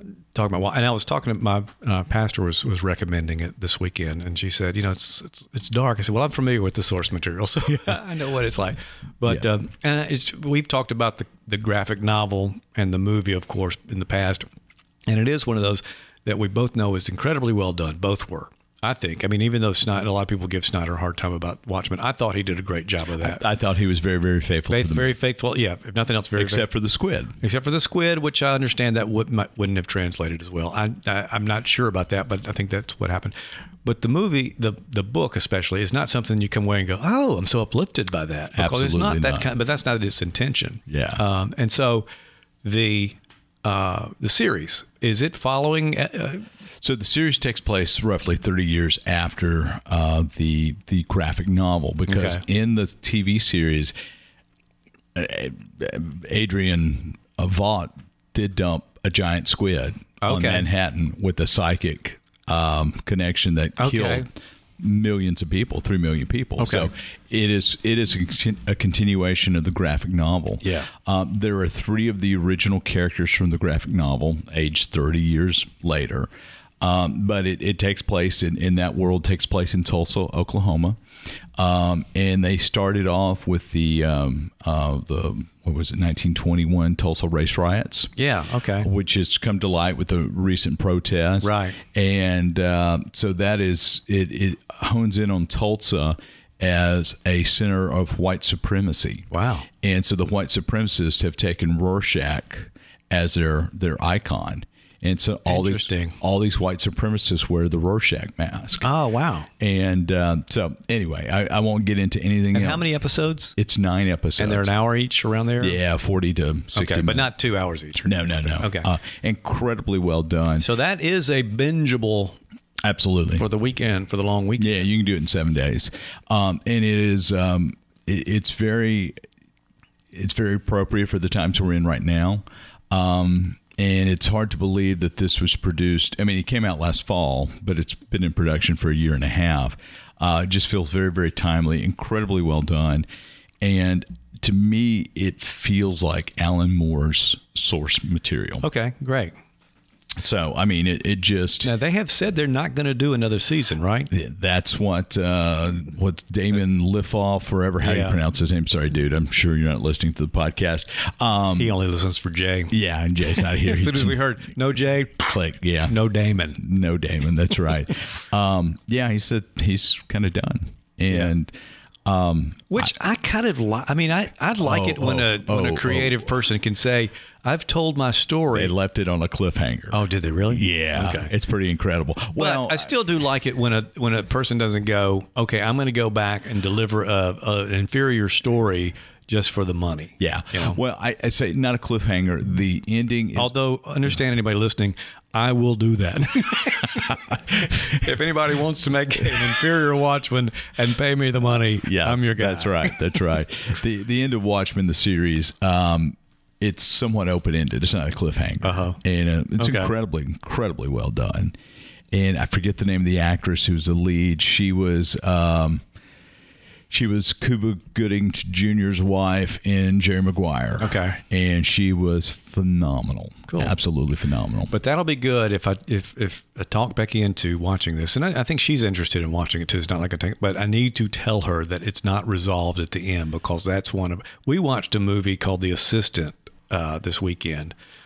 talking about and I was talking to my uh, pastor was was recommending it this weekend, and she said, you know, it's it's, it's dark. I said, well, I'm familiar with the source material, so I know what it's like. But Yeah. um, and it's, we've talked about the the graphic novel and the movie, of course, in the past, and it is one of those that we both know is incredibly well done. Both were. I think. I mean, even though Snyder, a lot of people give Snyder a hard time about Watchmen, I thought he did a great job of that. I thought he was very, very faithful Faith, to the very faithful. Yeah. If nothing else, very except for the squid. except for the squid, which I understand that would, might, wouldn't have translated as well. I, I I'm not sure about that, but I think that's what happened. But the movie, the the book especially, is not something you come away and go, "Oh, I'm so uplifted by that," because it's Absolutely not that not. kind. But that's not its intention. Yeah. Um, and so the uh, the series is it following? Uh, So the series takes place roughly 30 years after uh, the the graphic novel because Okay. in the TV series, A- A- Adrian Avant did dump a giant squid on Okay. Manhattan with a psychic um, connection that Okay. killed millions of people, three million people. So it is it is a, contin- a continuation of the graphic novel. Yeah. Um, there are three of the original characters from the graphic novel, aged 30 years later. Um, but it, it takes place in, in that world, takes place in Tulsa, Oklahoma. Um, and they started off with the, um, uh, the what was it, 1921 Tulsa race riots yeah. Okay. which has come to light with the recent protests. Right. And uh, so that is, it, it hones in on Tulsa as a center of white supremacy. Wow. And so the white supremacists have taken Rorschach as their, their icon. And so all these, Interesting. all these white supremacists wear the Rorschach mask. Oh wow. and uh, so anyway, I, I won't get into anything And else. how many episodes? It's nine episodes. And they're an hour each around there. Yeah, 40 to 60 Okay, but minutes. not two hours each. No, no, no. Okay. Uh, incredibly well done. So that is a bingeable Absolutely. for the weekend, for the long weekend. Yeah, you can do it in seven days, um, and it is um, it, it's very it's very appropriate for the times we're in right now. Um, and it's hard to believe that this was produced. I mean, it came out last fall, but it's been in production for a year and a half. Uh, it just feels very, very timely, incredibly well done. And to me, it feels like Alan Moore's source material. Okay, great. So, I mean, it, it just. Now they have said they're not going to do another season, right? That's what uh, what Damon Liffoff, forever how Yeah. you pronounce his name. Sorry, dude. I'm sure you're not listening to the podcast. Um, He only listens for Jay. yeah, and Jay's not here. As soon He as we heard no Jay, click. Yeah, no, no Damon. no, Damon. That's right. um, yeah, he said he's kind of done, and Which I, kind of like. I mean, I I'd like Oh, it when a oh, when oh, a creative person can say, "I've told my they story." left it on a cliffhanger. oh, did they really? yeah, Okay. it's pretty incredible. well, but I still do like it when a when a person doesn't go, "Okay, I'm going to go back and deliver a, a an inferior story just for the money." yeah. You know? Well, I, I say not a cliffhanger. The ending is Although, understand anybody listening, I will do that. if anybody wants to make an inferior Watchman and pay me the money, Yeah, I'm your guy. That's right. That's right. the The end of Watchmen, the series, um, it's somewhat open ended. It's not a cliffhanger, Uh-huh. and uh, it's Okay. incredibly, incredibly well done. and I forget the name of the actress who's the lead. She was um, she was Cuba Gooding Jr.'s wife in Jerry Maguire. Okay. and she was phenomenal. Cool. absolutely phenomenal. But that'll be good if I if if I talk Becky into watching this, and I, I think she's interested in watching it too. It's not like I think, but I need to tell her that it's not resolved at the end because that's one of. We watched a movie called The Assistant uh, this weekend,